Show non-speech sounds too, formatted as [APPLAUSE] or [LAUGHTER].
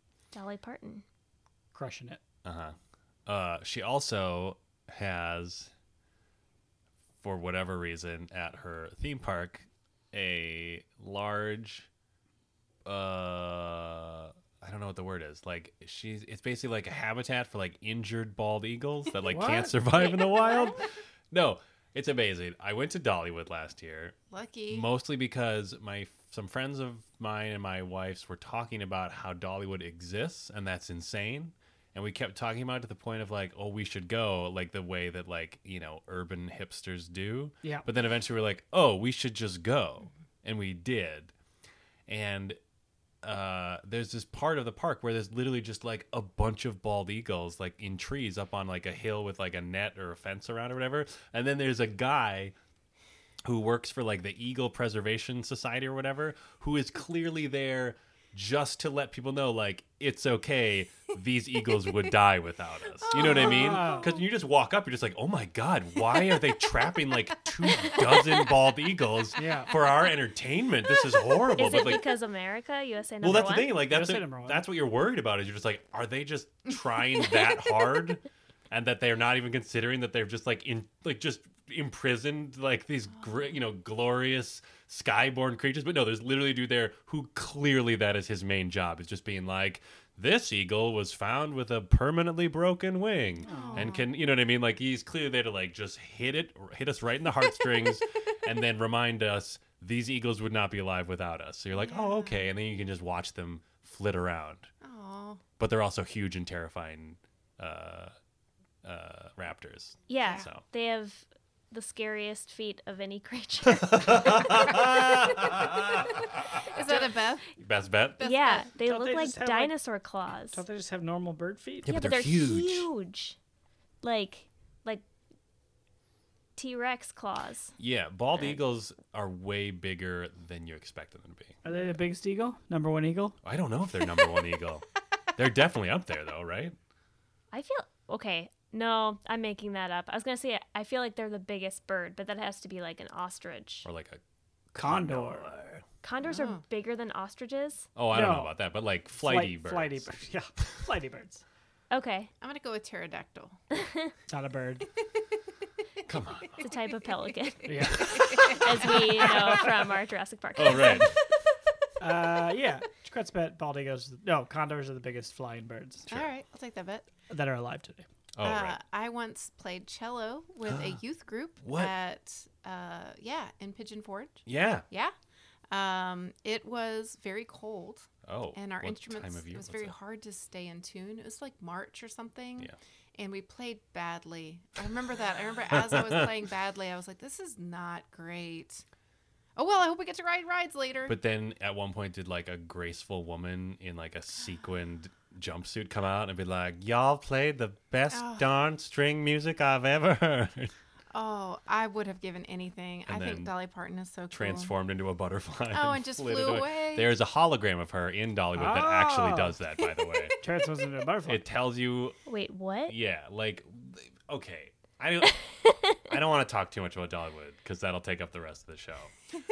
Dolly Parton. Crushing it. Uh-huh. Uh She also has, for whatever reason, at her theme park, a large. Uh, I don't know what the word is. Like she's, it's basically like a habitat for like injured bald eagles that [LAUGHS] like can't What? survive in the wild. No, it's amazing. I went to Dollywood last year Lucky. mostly because my some friends of mine and my wife's were talking about how Dollywood exists and that's insane and we kept talking about it to the point of like oh we should go like the way that like you know urban hipsters do Yeah. but then eventually we're like oh we should just go and we did and uh, there's this part of the park where there's literally just like a bunch of bald eagles like in trees up on like a hill with like a net or a fence around or whatever and then there's a guy who works for like the Eagle Preservation Society or whatever, who is clearly there just to let people know like it's okay these eagles would die without us you know what i mean because you just walk up you're just like oh my god why are they trapping like two dozen bald [LAUGHS] eagles [LAUGHS] Yeah. for our entertainment this is horrible Is but it like because America, USA number well that's one? the thing like that's USA the, number one. that's what you're worried about is you're just like are they [LAUGHS] just trying that hard and that they're not even considering that they're just like in like just imprisoned like these Oh. gr- you know glorious skyborn creatures but no there's literally a dude there who clearly that is his main job is just being like this eagle was found with a permanently broken wing and can you know what i mean like he's clearly there to like just hit it hit us right in the heartstrings [LAUGHS] and then remind us these eagles would not be alive without us so you're like oh okay and then you can just watch them flit around Oh. but they're also huge and terrifying uh uh raptors Yeah. So. [LAUGHS] They have the scariest feet of [LAUGHS] any creature. Is that a Beth? best bet Best yeah. bet. They Don't look they just have, like like- dinosaur claws. Don't they just have normal bird feet? yeah, but they're, huge. Like like T Rex claws. yeah bald eagles are way bigger than you expect them to be Are they the biggest eagle? Number one eagle? i don't know if they're number one [LAUGHS] eagle they're definitely up there though right I feel okay. No, I'm making that up. I was gonna say I feel like they're the biggest bird, but that has to be like an ostrich. or like a Condor. Condors are bigger than ostriches. oh i don't No. know about that but like flighty Flight- birds Flighty birds. [LAUGHS] Yeah. Flighty birds. Okay, I'm gonna go with pterodactyl. It's not a [LAUGHS] bird. come on it's a type of pelican, Yeah. as we know from our Jurassic Park. oh right [LAUGHS] uh, yeah. Kretz bet bald eagles. No, condors are the biggest flying birds All right, I'll take that bet. that are alive today. oh uh, right I once played cello with [GASPS] a youth group What? at uh, yeah in Pigeon Forge. yeah Yeah, um, it was very cold, oh and our what instruments time of it year was very it? hard to stay in tune. It was like March or something. Yeah. And we played badly. I remember that. I remember as I was playing badly, I was like, "This is not great." Oh well, I hope we get to ride rides later. But then at one point, did like a graceful woman in like a sequined jumpsuit come out and be like, "Y'all played the best Ah. darn string music I've ever heard." [LAUGHS] oh, I would have given anything. I And think then Dolly Parton is so cool. Transformed into a butterfly. Oh, and just flitted flew away. There's a hologram of her in Dollywood that Oh. actually does [LAUGHS] that, by the way. Terrence wasn't a butterfly. it tells you, Wait, what? yeah, like, okay. I [LAUGHS] I don't want to talk too much about Dollywood because that'll take up the rest of the show.